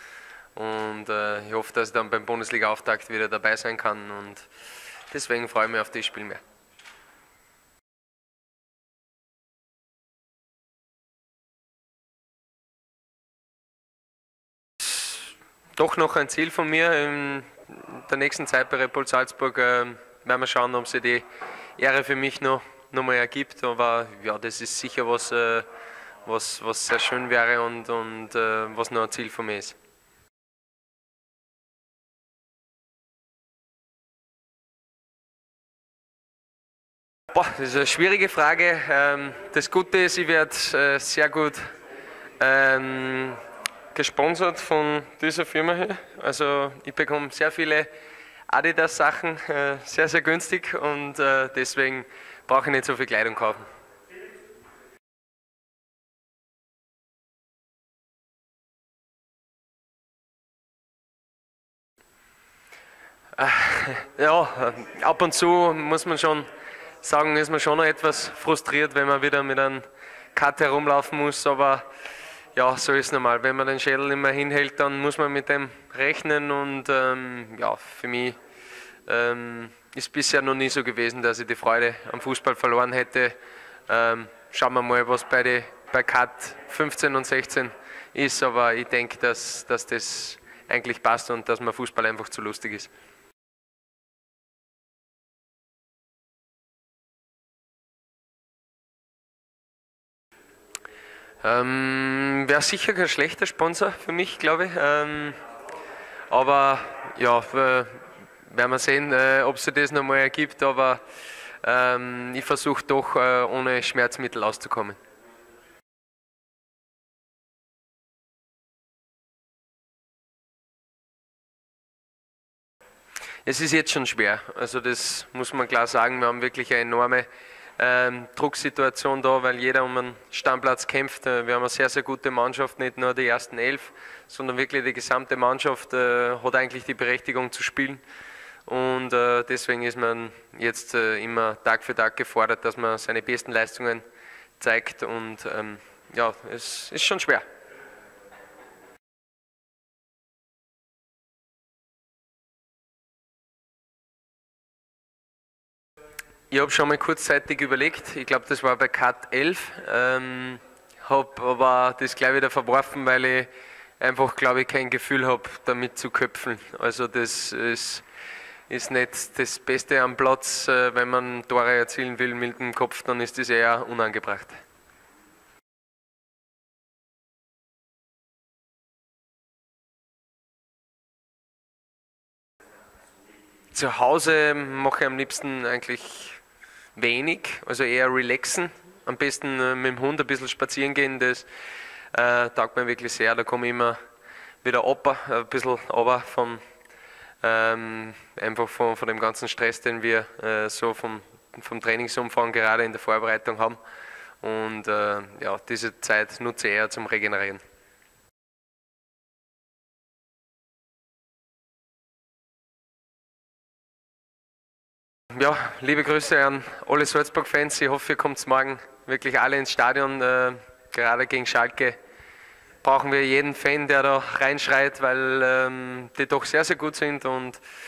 Und äh, ich hoffe, dass ich dann beim Bundesliga-Auftakt wieder dabei sein kann. Und deswegen freue ich mich auf das Spiel mehr. Doch noch ein Ziel von mir. In der nächsten Zeit bei Repol Salzburg äh, werden wir schauen, ob sie die Ehre für mich noch nochmal ergibt. Aber ja, das ist sicher was, äh, was, was sehr schön wäre und, und äh, was noch ein Ziel von mir ist. Boah, das ist eine schwierige Frage. Ähm, das Gute ist, ich werde äh, sehr gut ähm, gesponsert von dieser Firma hier. Also ich bekomme sehr viele Adidas-Sachen, sehr, sehr günstig und deswegen brauche ich nicht so viel Kleidung kaufen. Ja, ab und zu muss man schon sagen, ist man schon noch etwas frustriert, wenn man wieder mit einem Cut herumlaufen muss, aber ja, so ist es normal. Wenn man den Schädel immer hinhält, dann muss man mit dem rechnen und ähm, ja, für mich ähm, ist bisher noch nie so gewesen, dass ich die Freude am Fußball verloren hätte. Ähm, schauen wir mal, was bei, die, bei Cut 15 und 16 ist, aber ich denke, dass, dass das eigentlich passt und dass mir Fußball einfach zu lustig ist. Ähm, Wäre sicher kein schlechter Sponsor für mich, glaube ich. Ähm, aber ja, werden wir sehen, äh, ob sich das nochmal ergibt. Aber ähm, ich versuche doch äh, ohne Schmerzmittel auszukommen. Es ist jetzt schon schwer, also das muss man klar sagen. Wir haben wirklich eine enorme ähm, Drucksituation da, weil jeder um einen Stammplatz kämpft. Äh, wir haben eine sehr, sehr gute Mannschaft, nicht nur die ersten elf, sondern wirklich die gesamte Mannschaft äh, hat eigentlich die Berechtigung zu spielen. Und äh, deswegen ist man jetzt äh, immer Tag für Tag gefordert, dass man seine besten Leistungen zeigt. Und ähm, ja, es ist schon schwer. Ich habe schon mal kurzzeitig überlegt, ich glaube, das war bei Cut 11, ähm, habe aber das gleich wieder verworfen, weil ich einfach, glaube ich, kein Gefühl habe, damit zu köpfen. Also das ist, ist nicht das Beste am Platz, äh, wenn man Tore erzielen will mit dem Kopf, dann ist das eher unangebracht. Zu Hause mache ich am liebsten eigentlich wenig, also eher relaxen. Am besten äh, mit dem Hund ein bisschen spazieren gehen, das äh, taugt mir wirklich sehr. Da komme ich immer wieder ab, ein bisschen runter vom, ähm, einfach von, von dem ganzen Stress, den wir äh, so vom, vom Trainingsumfang gerade in der Vorbereitung haben. Und äh, ja, diese Zeit nutze ich eher zum Regenerieren. Ja, liebe Grüße an alle Salzburg-Fans. Ich hoffe, ihr kommt morgen wirklich alle ins Stadion. Äh, gerade gegen Schalke brauchen wir jeden Fan, der da reinschreit, weil ähm, die doch sehr, sehr gut sind. Und